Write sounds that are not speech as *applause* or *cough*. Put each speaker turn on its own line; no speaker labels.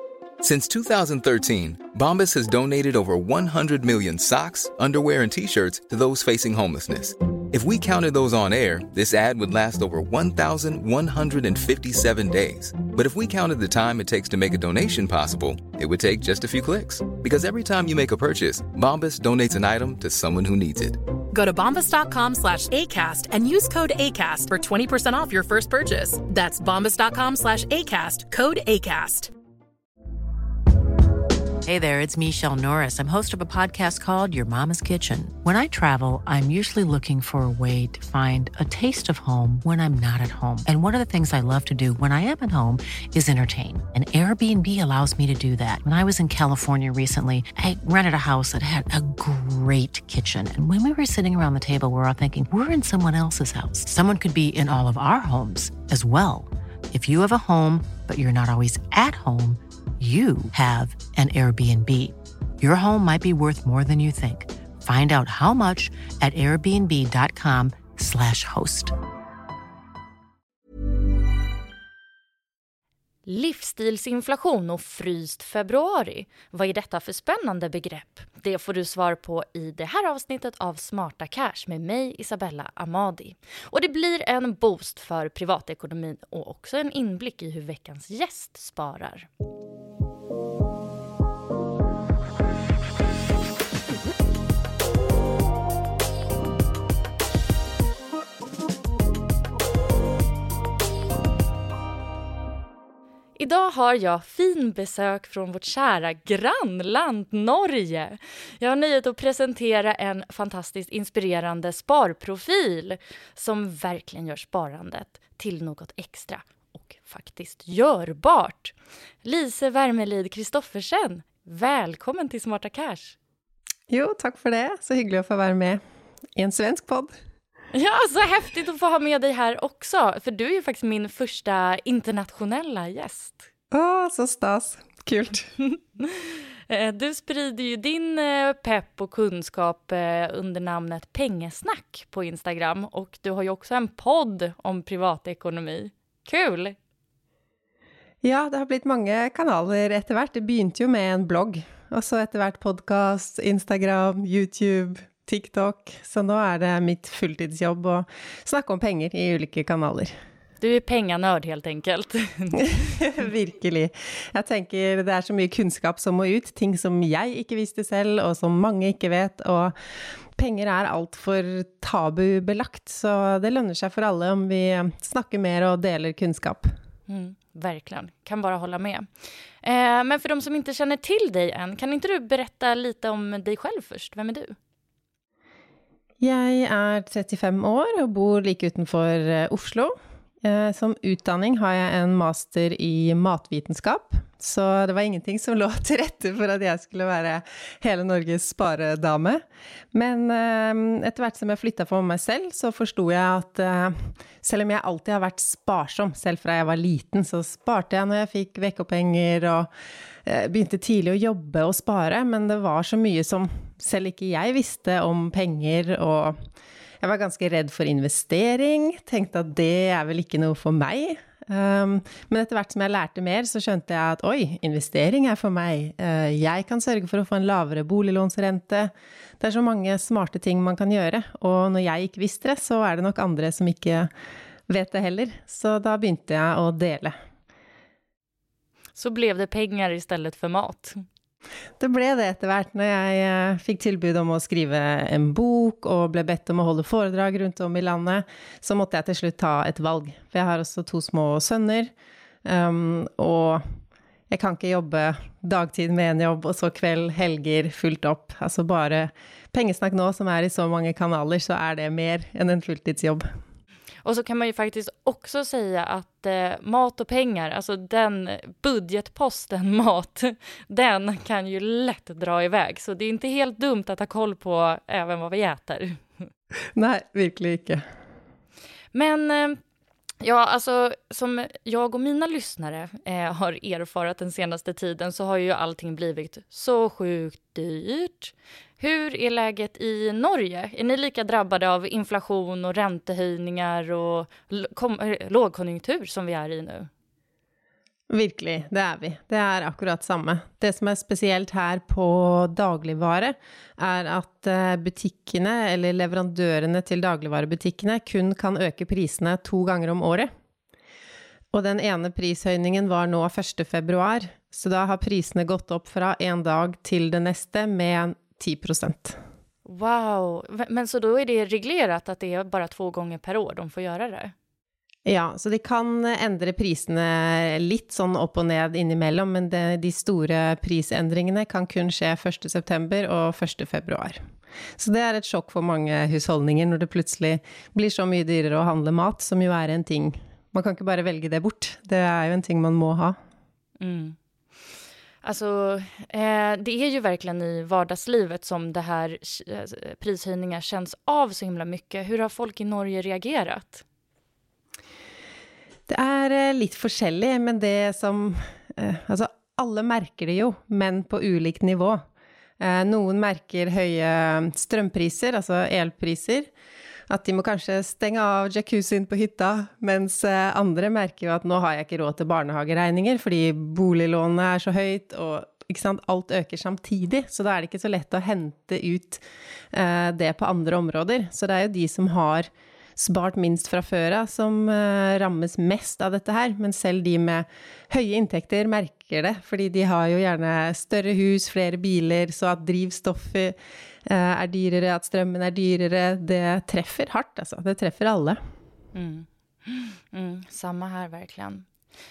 Since 2013, Bombas has donated over 100 million socks, underwear, and t shirts to those facing homelessness. If we counted those on air, this ad would last over 1,157 days. But if we counted the time it takes to make a donation possible, it would take just a few clicks. Because every time you make a purchase, Bombas donates an item to someone who needs it.
Go to bombas.com slash ACAST and use code ACAST for 20% off your first purchase. That's bombas.com slash ACAST, code ACAST.
Hey there, it's Michelle Norris. I'm host of a podcast called Your Mama's Kitchen. When I travel, I'm usually looking for a way to find a taste of home when I'm not at home. And one of the things I love to do when I am at home is entertain. And Airbnb allows me to do that. When I was in California recently, I rented a house that had a great kitchen. And when we were sitting around the table, we we're all thinking, we're in someone else's house. Someone could be in all of our homes as well. If you have a home, but you're not always at home, you have an Airbnb. Your home might be worth more than you think. Find out how much at airbnb.com/slash host.
Livsstilsinflation och fryst februari. Vad är detta för spännande begrepp? Det får du svar på i det här avsnittet av Smarta Cash med mig, Isabella Amadi. Och det blir en boost för privatekonomin och också en inblick i hur veckans gäst sparar. Idag har jag fin besök från vårt kära grannland Norge. Jag har nöjet att presentera en fantastiskt inspirerande sparprofil som verkligen gör sparandet till något extra och faktiskt görbart. Lise Wermelid Kristoffersen, välkommen till Smarta Cash.
Jo, takk for det. Så hyggelig å få være med i en svensk podd.
Ja, så häftigt att få ha med dig här också, för du är ju faktiskt min första internationella gäst.
Åh, så stas. Kult. *laughs*
Eh, Du sprider ju din eh, pepp och kunskap eh, under namnet Pengesnack på Instagram och du har ju också en podd om privatekonomi. Kul!
Ja, det har blitt mange kanaler etter hvert. Det begynte jo med en blogg, og så etter hvert podkast, Instagram, YouTube, TikTok. Så nå er det mitt fulltidsjobb å snakke om penger i ulike kanaler.
Du er pengenerd, helt enkelt. *laughs*
Virkelig. Jeg tenker det er så mye kunnskap som må ut, ting som jeg ikke visste selv, og som mange ikke vet. Og penger er altfor tabubelagt, så det lønner seg for alle om vi snakker mer og deler kunnskap.
Mm, verkligen, kan bare holde med. Eh, men for de som ikke kjenner til deg än, kan ikke du berette litt om deg selv først? Vem er du?
Jeg er 35 år og bor like utenfor eh, Oslo. Eh, Som utdanning har jeg en master i matvitenskap, så det var ingenting som *laughs* lå til rette for at jeg skulle være hele Norges sparedame. Men eh, etter hvert som jeg flytta for meg selv, så forsto jeg at eh, selv om jeg alltid har vært sparsom, selv fra jeg var liten, så sparte jeg når jeg fikk vekkopenger og begynte tidlig å jobbe og spare, men det var så mye som selv ikke jeg visste om penger og jeg var ganske redd for investering, tenkte at det er vel ikke noe for meg. Um, men etter hvert som jeg lærte mer, så skjønte jeg at oi, investering er for meg. Uh, jeg kan sørge for å få en lavere boliglånsrente. Det er så mange smarte ting man kan gjøre. Og når jeg ikke visste det, så er det nok andre som ikke vet det heller. Så da begynte jeg å dele.
Så ble det penger i stedet for mat.
Det ble det etter hvert, når jeg eh, fikk tilbud om å skrive en bok og ble bedt om å holde foredrag rundt om i landet, så måtte jeg til slutt ta et valg. For jeg har også to små sønner, um, og jeg kan ikke jobbe dagtid med en jobb, og så kveld, helger, fullt opp. Altså bare pengesnakk nå, som er i så mange kanaler, så er det mer enn en fulltidsjobb.
Och så kan man ju faktiskt också säga att eh, mat och pengar, alltså den budgetposten *laughs* mat, den kan ju lätt dra iväg. Så det är inte helt dumt att ha koll på även vad vi äter. *laughs*
Nej, verkligen inte.
Men eh, Ja, alltså som jag och mina lyssnare eh, har erfarat den senaste tiden så har ju allting blivit så sjukt dyrt. Hur är läget i Norge? Är ni lika drabbade av inflation och räntehöjningar och eh, lågkonjunktur som vi är i nu?
Virkelig, det er vi. Det er akkurat samme. Det som er spesielt her på dagligvare, er at eh, butikkene, eller leverandørene til dagligvarebutikkene, kun kan øke prisene to ganger om året. Og den ene prishøyningen var nå 1. februar, så da har prisene gått opp fra en dag til det neste med 10
Wow, men så da er det regulert at det er bare to ganger per år de får gjøre det?
Ja, så de kan endre prisene litt sånn opp og ned innimellom, men det, de store prisendringene kan kun skje 1.9. og 1.2. Så det er et sjokk for mange husholdninger når det plutselig blir så mye dyrere å handle mat, som jo er en ting Man kan ikke bare velge det bort. Det er jo en ting man må ha.
Mm. Alltså, eh, det är ju verkligen i vardagslivet som det här eh, prishöjningar känns av så himla mycket. Hur har folk i Norge reagerat?
Det er eh, litt forskjellig, men det som eh, alltså, alle merker det jo, men på ulikt nivå. Eh, noen merker høye strømpriser, altså elpriser. At de må kanskje stenge av jacuzzien på hytta, mens andre merker jo at nå har jeg ikke råd til barnehageregninger fordi boliglånet er så høyt, og alt øker samtidig. Så da er det ikke så lett å hente ut det på andre områder. Så det er jo de som har spart minst fra før av, som uh, rammes mest av dette her. Men selv de med høye inntekter merker det, fordi de har jo gjerne større hus, flere biler, så at drivstoffet uh, er dyrere, at strømmen er dyrere, det treffer hardt, altså. Det treffer alle.
Mm. Mm, samme her, virkelig.